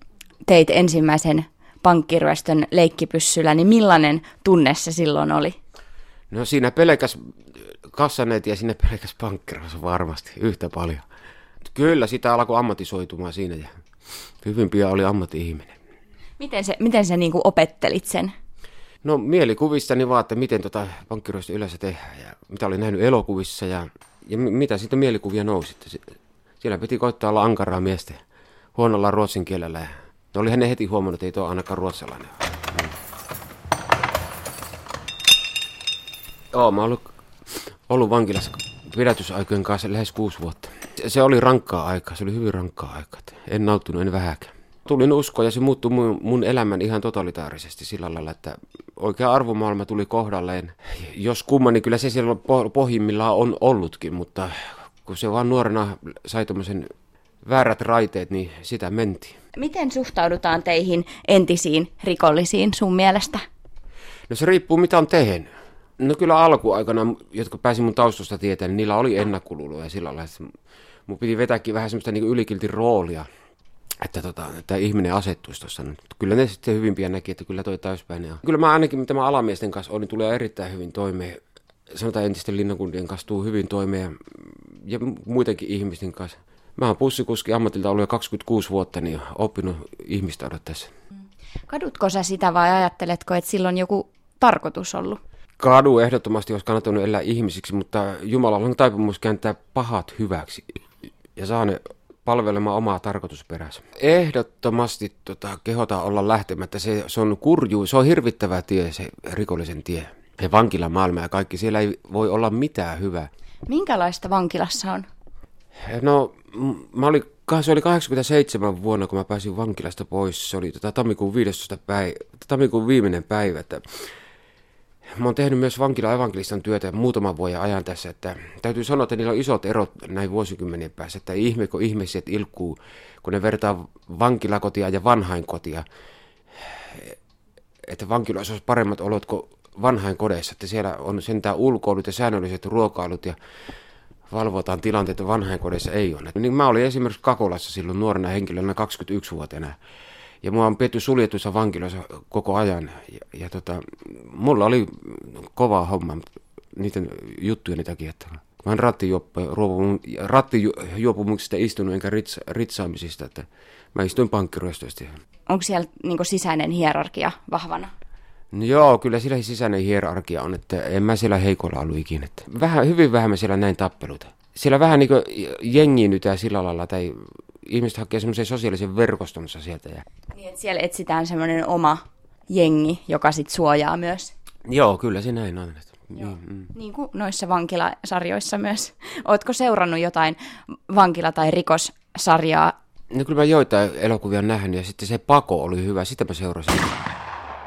teit ensimmäisen pankkiryöstön leikkipyssyllä, niin millainen tunne se silloin oli? No siinä pelkäs kassaneet ja sinne pelkäs pankkiryöstö varmasti yhtä paljon. Kyllä, sitä alkoi ammatisoitumaan siinä ja hyvin pian oli ammatti-ihminen. Miten se, miten sä niin opettelit sen? No mielikuvistani vaan, että miten tota pankkiryöstö yleensä tehdään ja mitä olin nähnyt elokuvissa ja, ja mitä siitä mielikuvia nousi. Siellä piti koittaa olla ankaraa miestä huonolla ruotsin kielellä ja olihan ne heti huomannut, että ei tuo ainakaan ruotsalainen. Joo, mä oon ollut, ollut vankilassa pidätysaikojen kanssa lähes kuusi vuotta. Se oli rankkaa aikaa, se oli hyvin rankkaa aikaa. En nauttinut, en vähäkään. Tulin usko ja se muuttui mun, mun elämän ihan totalitaarisesti sillä lailla, että oikea arvomaailma tuli kohdalleen. Jos kumma, niin kyllä se siellä pohjimmillaan on ollutkin, mutta kun se vaan nuorena sai tuommoisen väärät raiteet, niin sitä menti. Miten suhtaudutaan teihin entisiin rikollisiin sun mielestä? No se riippuu mitä on tehnyt. No kyllä alkuaikana, jotka pääsi mun taustasta tietämään, niin niillä oli ennakkoluuloja sillä lailla, että mun piti vetääkin vähän semmoista niin ylikiltin roolia, että, tota, että ihminen asettuisi tuossa. Kyllä ne sitten hyvin pian näki, että kyllä toi täyspäinen on. Kyllä mä ainakin tämä alamiesten kanssa olin, tulee erittäin hyvin toimeen. Sanotaan entisten linnakuntien kanssa tuu hyvin toimeen ja muidenkin ihmisten kanssa. Mä oon pussikuski ammatilta ollut jo 26 vuotta, niin oppinut ihmistä odottaessa. Kadutko sä sitä vai ajatteletko, että silloin joku tarkoitus ollut? Kadu ehdottomasti olisi kannattanut elää ihmisiksi, mutta Jumalalla on taipumus kääntää pahat hyväksi ja saa ne palvelemaan omaa tarkoitusperänsä. Ehdottomasti tota, kehota olla lähtemättä. Se, se on kurju, se on hirvittävä tie, se rikollisen tie. Ja vankilamaailma ja kaikki, siellä ei voi olla mitään hyvää. Minkälaista vankilassa on? No, mä olin, se oli 87 vuonna, kun mä pääsin vankilasta pois. Se oli tota, tammikuun 15. päivä, tammikuun viimeinen päivä. Että Mä oon tehnyt myös vankila evankelistan työtä muutaman vuoden ajan tässä, että täytyy sanoa, että niillä on isot erot näin vuosikymmenien päässä, että ihme, kun ihmiset ilkkuu, kun ne vertaa vankilakotia ja vanhainkotia, että vankiloissa olisi paremmat olot kuin vanhainkodeissa, että siellä on sentään ulkoilut ja säännölliset ruokailut ja valvotaan tilanteita vanhainkodeissa ei ole. Niin mä olin esimerkiksi Kakolassa silloin nuorena henkilönä 21-vuotiaana ja mua on pidetty suljetuissa vankiloissa koko ajan. Ja, ja tota, mulla oli kova homma niiden juttujen takia, että mä en rattijuopumuksista istunut enkä ritsa, ritsaamisista, että mä istuin pankkiryöstöistä. Onko siellä niin sisäinen hierarkia vahvana? No joo, kyllä sillä sisäinen hierarkia on, että en mä siellä heikolla ollut ikinä. Että vähän, hyvin vähän mä siellä näin tappeluita. Siellä vähän niin jengiinytään sillä lailla, tai ihmiset hakee semmoisen sosiaalisen verkostonsa sieltä. Ja... Niin, että siellä etsitään semmoinen oma jengi, joka sit suojaa myös. Joo, kyllä se näin on. Joo. Niin, mm. niin kuin noissa vankilasarjoissa myös. Oletko seurannut jotain vankila- tai rikossarjaa? No kyllä mä joitain elokuvia nähnyt ja sitten se pako oli hyvä, sitä mä seurasin.